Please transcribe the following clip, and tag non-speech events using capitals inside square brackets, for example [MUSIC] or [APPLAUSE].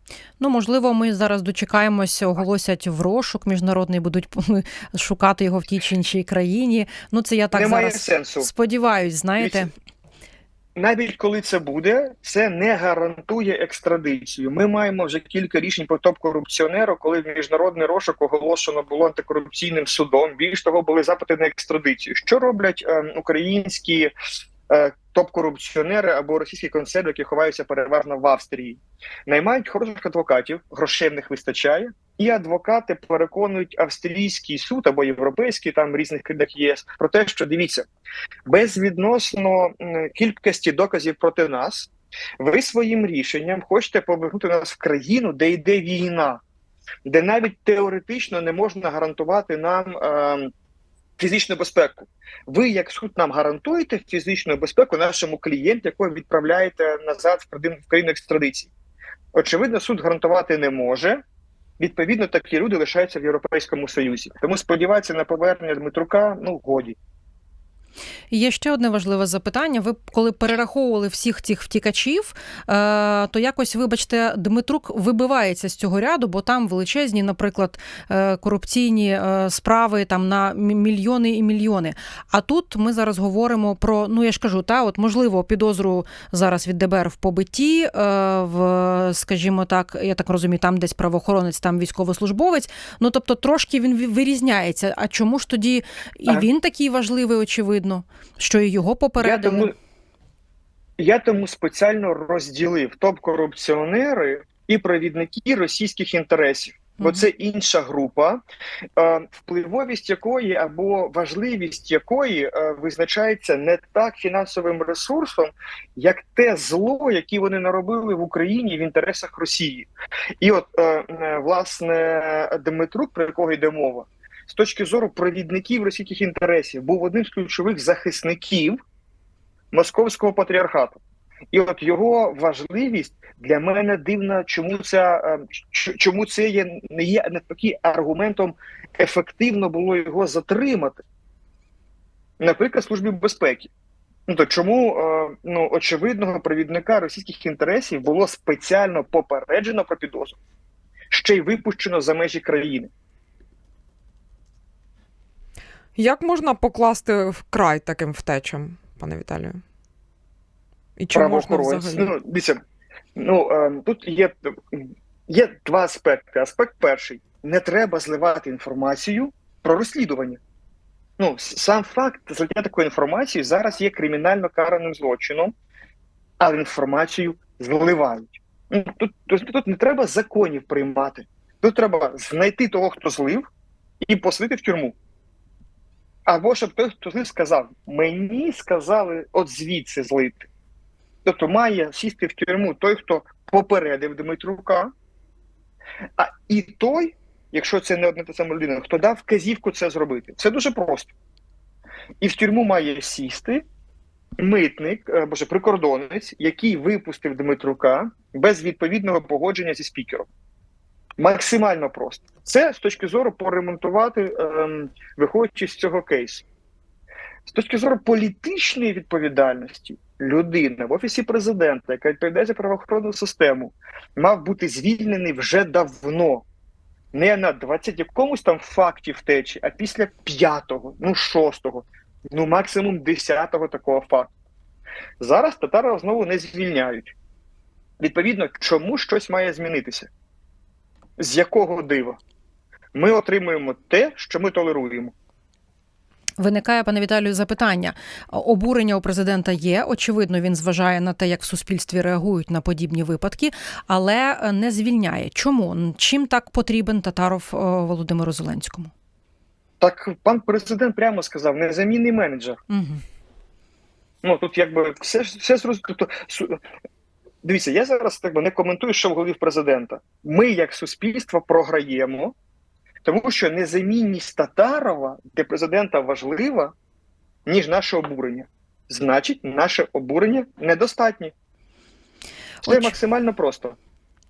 Ну, можливо, ми зараз дочекаємося, оголосять в розшук міжнародний, будуть [LAUGHS] шукати його в тій чи іншій країні. Ну, це я так Немає зараз сенсу. сподіваюсь, знаєте. Навіть коли це буде, це не гарантує екстрадицію. Ми маємо вже кілька рішень по топ-корупціонеру, коли міжнародний розшук оголошено було антикорупційним судом. Більш того, були запити на екстрадицію. Що роблять е, українські топ-корупціонери або російські консерви, які ховаються переважно в Австрії? Наймають хороших адвокатів, грошей вистачає, і адвокати переконують австрійський суд або європейський там різних країнах ЄС про те, що дивіться безвідносно кількості доказів проти нас, ви своїм рішенням хочете повернути нас в країну, де йде війна, де навіть теоретично не можна гарантувати нам е, фізичну безпеку. Ви, як суд, нам гарантуєте фізичну безпеку нашому клієнту, якого відправляєте назад в країну екстрадиції. Очевидно, суд гарантувати не може. Відповідно, такі люди лишаються в Європейському Союзі. Тому сподіватися на повернення Дмитрука, ну годі. Є ще одне важливе запитання. Ви коли перераховували всіх цих втікачів, е, то якось, вибачте, Дмитрук вибивається з цього ряду, бо там величезні, наприклад, е, корупційні е, справи там на мільйони і мільйони. А тут ми зараз говоримо про, ну я ж кажу, та от можливо підозру зараз від ДБР в побитті, в, скажімо так, я так розумію, там десь правоохоронець, там військовослужбовець. Ну тобто трошки він вирізняється. А чому ж тоді і він такий важливий, очевидно, що і його Я попередили? тому, я тому спеціально розділив топ-корупціонери і провідники російських інтересів. Бо це інша група, е, впливовість якої або важливість якої е, визначається не так фінансовим ресурсом, як те зло, яке вони наробили в Україні в інтересах Росії. І от е, власне Дмитрук, про якого йде мова, з точки зору провідників російських інтересів, був одним з ключових захисників московського патріархату. І от його важливість для мене дивна, чому ця е, чому це є не є навпаки аргументом ефективно було його затримати, наприклад, службі безпеки. Ну то чому е, ну очевидного провідника російських інтересів було спеціально попереджено про підозру, ще й випущено за межі країни? Як можна покласти в край таким втечам, пане Віталію? І чи можна взагалі? Ну, дивіться, ну е, тут є, є два аспекти. Аспект перший: не треба зливати інформацію про розслідування. Ну, сам факт злиття такої інформації зараз є кримінально караним злочином, але інформацію зливають. Ну, Тут, тут, тут не треба законів приймати. Тут треба знайти того, хто злив, і посадити в тюрму. Або щоб той, хто сказав: мені сказали от звідси злити. Тобто має сісти в тюрму той, хто попередив Дмитрука, а і той, якщо це не одна та сама людина, хто дав вказівку це зробити. Це дуже просто. І в тюрму має сісти митник, е, боже, прикордонець, який випустив Дмитрука без відповідного погодження зі спікером. Максимально просто. Це з точки зору поремонтувати, ем, виходячи з цього кейсу. З точки зору політичної відповідальності, людина в офісі президента, яка відповідає за правоохоронну систему, мав бути звільнений вже давно. Не на 20 якомусь там факті втечі, а після п'ятого, ну шостого, ну максимум десятого такого факту. Зараз Татарова знову не звільняють. Відповідно, чому щось має змінитися? З якого дива? Ми отримуємо те, що ми толеруємо. Виникає, пане Віталію, запитання. Обурення у президента є. Очевидно, він зважає на те, як в суспільстві реагують на подібні випадки, але е, не звільняє. Чому? Чим так потрібен Татаров е, Володимиру Зеленському? Так пан президент прямо сказав: незамінний менеджер. Угу. Ну тут якби все все зрозуміло. Дивіться, я зараз так би не коментую, що в голові президента. Ми, як суспільство, програємо, тому що незамінність Татарова для президента важлива, ніж наше обурення. Значить, наше обурення недостатнє. Це Оч- максимально просто.